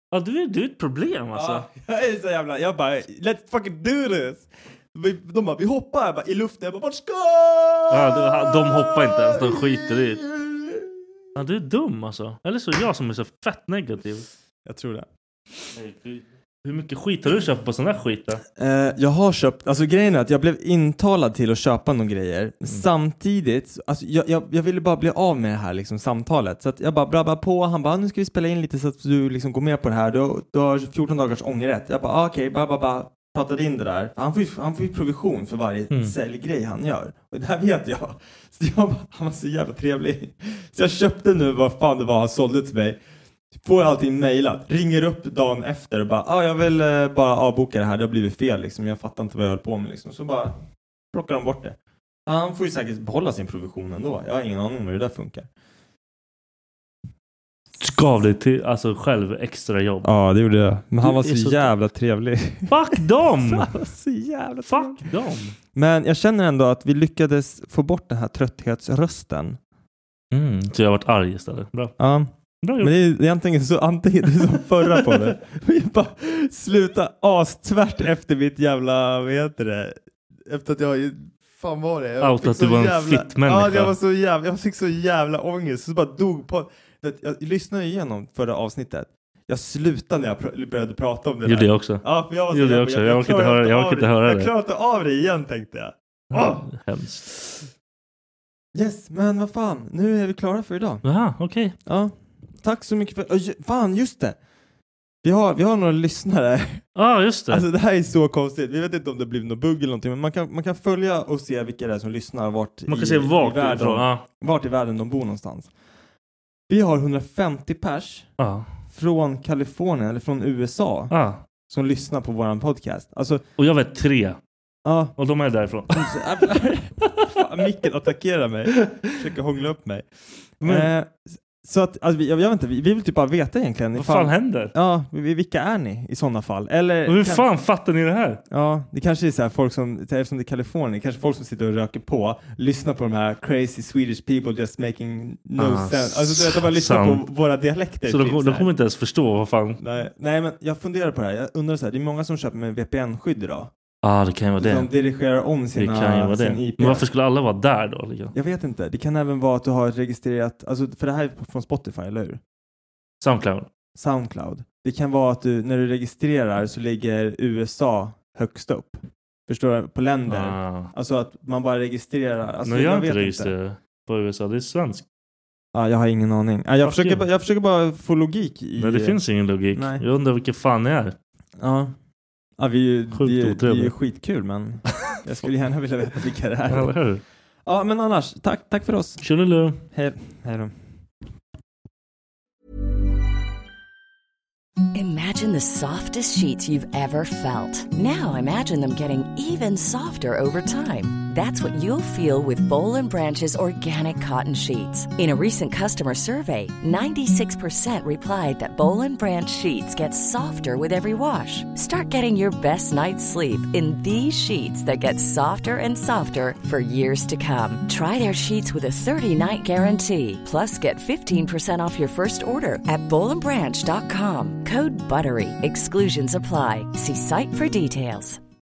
Ja, du, är, du är ett problem alltså. Ja, jag är så jävla, jag bara, let's fucking do this! Vi- De bara, vi hoppar jag bara, i luften. Jag bara, vart ska Ja, de- de hoppar inte ens, de skiter i Ja, du är dum alltså. Eller så är jag som är så fett negativ. Jag tror det. Hur mycket skit har du köpt på sån här skit då? Eh, jag har köpt, alltså grejen är att jag blev intalad till att köpa några grejer. Samtidigt, alltså, jag, jag, jag ville bara bli av med det här liksom, samtalet. Så att jag bara brabbade på, han bara "Ah, nu ska vi spela in lite så att du liksom, går med på det här. Du, du har 14 dagars ångerrätt. Jag bara ah, okej, okay, bara, bara, bara pratade in det där. Han får ju, han får ju provision för varje Mm. säljgrej han gör. Och det här vet jag. Så jag bara, han var så jävla trevlig. Så jag köpte nu vad fan det var han sålde till mig. Får allting mejlat, ringer upp dagen efter och bara ah, jag vill eh, bara avboka det här, det har blivit fel liksom. Jag fattar inte vad jag höll på med liksom. Så bara plockar de bort det. Han får ju säkert behålla sin provision ändå. Jag har ingen aning om hur det där funkar. Gav dig till, alltså själv extra jobb. Ja, det gjorde jag. Men han var så jävla trevlig. Fuck dem! var så jävla Fuck dem! Men jag känner ändå att vi lyckades få bort den här trötthetsrösten. Mm. Så jag har varit arg istället. Bra. Ja, Bra men gjort. det är det är antingen så, antingen det är som förra på det. Vi bara sluta astvärt efter mitt jävla, vad heter det? Efter att jag, fan var det? Jag Out fick att du så var en jävla- fittmänniska. Ja, jag var så jävla, jag fick så jävla ångest. Så bara dog på. Jag, jag lyssnade igenom förra avsnittet. Jag slutade när jag pr- började prata om det Gjorde jag också. Ja, för jag var så Gjorde jag jävla- också. Jag orkar inte klarar höra- jag av orkar inte höra Jag det. klarar inte av det igen tänkte jag. Ah! Hemskt. Yes, men vad fan, nu är vi klara för idag. Jaha, okej. Ja, tack så mycket för... Ö, ju- Fan, just det! Vi har, vi har några lyssnare. Ja, ah, just det. Alltså det här är så konstigt. Vi vet inte om det blivit något bugg eller någonting, men man kan, man kan följa och se vilka det är som lyssnar och vart, Man i, kan se vart i världen, ifrån. Ja. vart i världen de bor någonstans. Vi har 150 pers Ja. från Kalifornien, eller från USA, Ja. som lyssnar på våran podcast. Alltså, Och jag vet tre. ja, Och de är därifrån. Fan, Micken attackerar mig. Försöker hångla upp mig. Men- eh, så att, alltså, vi- jag, jag vet inte, vi, vi vill typ bara veta egentligen. Vad ifall- fan händer? Ja, vi- vilka är ni i sådana fall? Eller, Och hur kan- fan fattar ni det här? Ja, det kanske är så här folk som, eftersom det är Kalifornien, kanske folk som sitter och röker på, lyssnar på de här crazy Swedish people just making no Ah, sense. Alltså du vet, de bara lyssnar sant. på våra dialekter. Så de, typ kom- så de här. kommer inte ens förstå vad fan... Ja, Nej, nej, men jag funderar på det här. Jag undrar så här, det är många som köper med VPN-skydd idag. ah, det kan ju vara De det. dirigerar om Det sina, kan ju vara sin det. IP. Men varför skulle alla vara där då? Liksom? Jag vet inte. Det kan även vara att du har registrerat, alltså, för det här är från Spotify, eller hur? Soundcloud. Soundcloud. Det kan vara att du, när du registrerar så ligger USA högst upp. Förstår du? På länder. Ah. Alltså att man bara registrerar. Alltså, Nej, jag har inte vet registrerat på USA. Det är svenskt. Ja, jag har ingen aning. Ja, jag, Fuck försöker, you. bara- jag försöker bara få logik i... Nej, det finns ingen logik. Nej. Jag undrar vilka fan ni är. Ja. Ja, vi är ju, Sjukt det, är- det är ju otrevligt. skitkul, men jag skulle gärna vilja veta vilka det är. Eller hur? Ja, men annars, tack, tack för oss. Tjolilu. Hej, hej då. Imagine the softest sheets you've ever felt. Now imagine them getting even softer over time. That's what you'll feel with Bowl and Branch's organic cotton sheets. In a recent customer survey, 96% replied that Bowl and Branch sheets get softer with every wash. Start getting your best night's sleep in these sheets that get softer and softer for years to come. Try their sheets with a 30-night guarantee. Plus, get 15% off your first order at bowlandbranch.com. Code BUTTERY. Exclusions apply. See site for details.